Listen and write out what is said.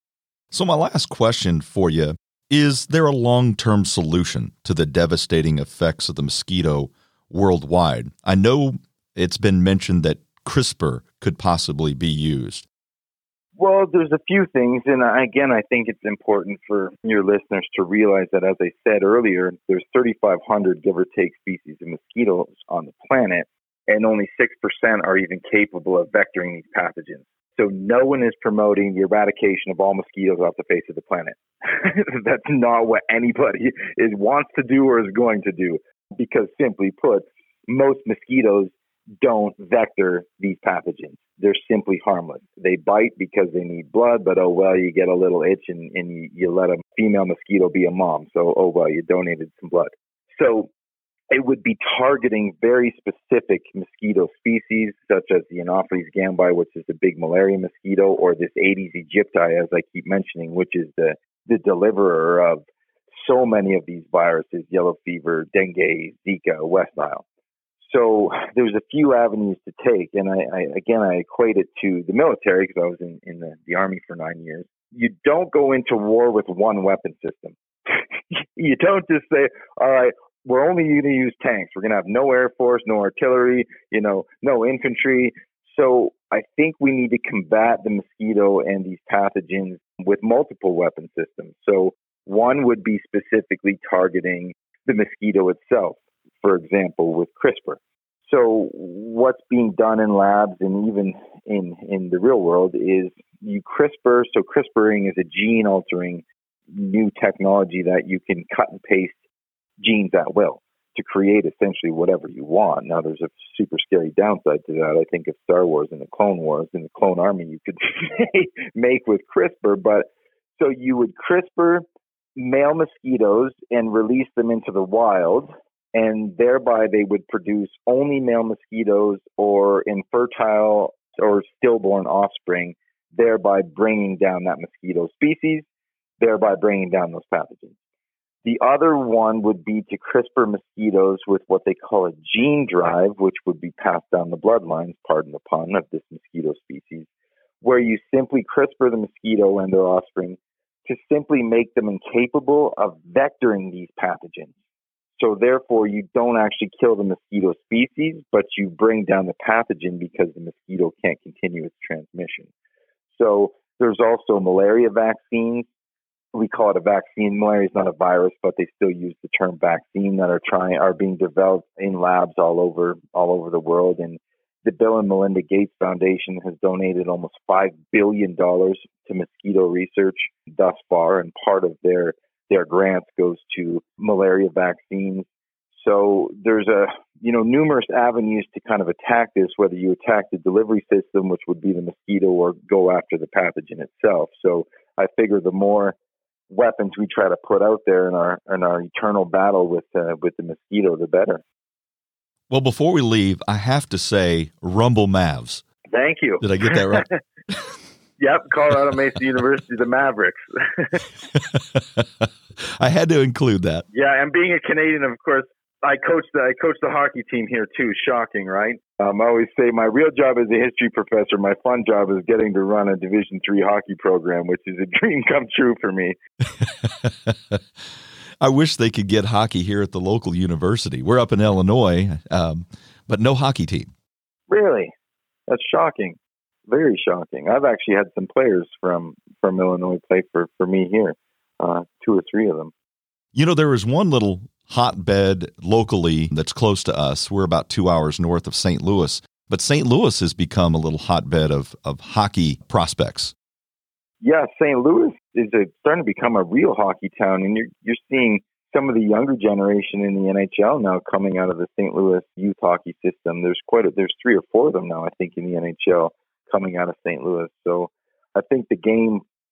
So my last question for you is there a long-term solution to the devastating effects of the mosquito worldwide? I know it's been mentioned that CRISPR could possibly be used. Well, there's a few things, and again, I think it's important for your listeners to realize that, as I said earlier, there's 3,500 give or take species of mosquitoes on the planet, and only 6% are even capable of vectoring these pathogens. So no one is promoting the eradication of all mosquitoes off the face of the planet. That's not what anybody is wants to do or is going to do, because simply put, most mosquitoes don't vector these pathogens. They're simply harmless. They bite because they need blood, but oh well, you get a little itch and, and you, you let a female mosquito be a mom. So oh well, you donated some blood. So it would be targeting very specific mosquito species, such as the Anopheles gambiae, which is the big malaria mosquito, or this Aedes aegypti, as I keep mentioning, which is the, the deliverer of so many of these viruses, yellow fever, dengue, Zika, West Nile. So there's a few avenues to take, and I, I again I equate it to the military because I was in, in the, the army for nine years. You don't go into war with one weapon system. you don't just say, "All right, we're only going to use tanks. We're going to have no air force, no artillery, you know, no infantry." So I think we need to combat the mosquito and these pathogens with multiple weapon systems. So one would be specifically targeting the mosquito itself for example, with CRISPR. So what's being done in labs and even in, in the real world is you CRISPR. So CRISPRing is a gene altering new technology that you can cut and paste genes at will to create essentially whatever you want. Now there's a super scary downside to that. I think of Star Wars and the Clone Wars and the Clone Army you could make with CRISPR, but so you would CRISPR male mosquitoes and release them into the wild and thereby they would produce only male mosquitoes or infertile or stillborn offspring, thereby bringing down that mosquito species, thereby bringing down those pathogens. The other one would be to CRISPR mosquitoes with what they call a gene drive, which would be passed down the bloodlines, pardon the pun, of this mosquito species, where you simply CRISPR the mosquito and their offspring to simply make them incapable of vectoring these pathogens. So therefore, you don't actually kill the mosquito species, but you bring down the pathogen because the mosquito can't continue its transmission. So there's also malaria vaccines. We call it a vaccine. Malaria is not a virus, but they still use the term vaccine that are trying are being developed in labs all over all over the world. And the Bill and Melinda Gates Foundation has donated almost five billion dollars to mosquito research thus far, and part of their their grants goes to malaria vaccines. So there's a you know numerous avenues to kind of attack this, whether you attack the delivery system, which would be the mosquito, or go after the pathogen itself. So I figure the more weapons we try to put out there in our in our eternal battle with uh, with the mosquito, the better. Well, before we leave, I have to say, Rumble Mavs. Thank you. Did I get that right? yep, Colorado Mesa University, the Mavericks. I had to include that. Yeah, and being a Canadian, of course, I coach the I coach the hockey team here too. Shocking, right? Um, I always say my real job as a history professor, my fun job is getting to run a Division three hockey program, which is a dream come true for me. I wish they could get hockey here at the local university. We're up in Illinois, um, but no hockey team. Really, that's shocking. Very shocking. I've actually had some players from from Illinois play for for me here, uh, two or three of them. You know, there is one little hotbed locally that's close to us. We're about two hours north of St. Louis, but St. Louis has become a little hotbed of of hockey prospects yeah, St. Louis is a, starting to become a real hockey town, and you're you're seeing some of the younger generation in the NHL now coming out of the St. Louis youth hockey system. There's quite a, there's three or four of them now, I think, in the NHL coming out of St. Louis. So I think the game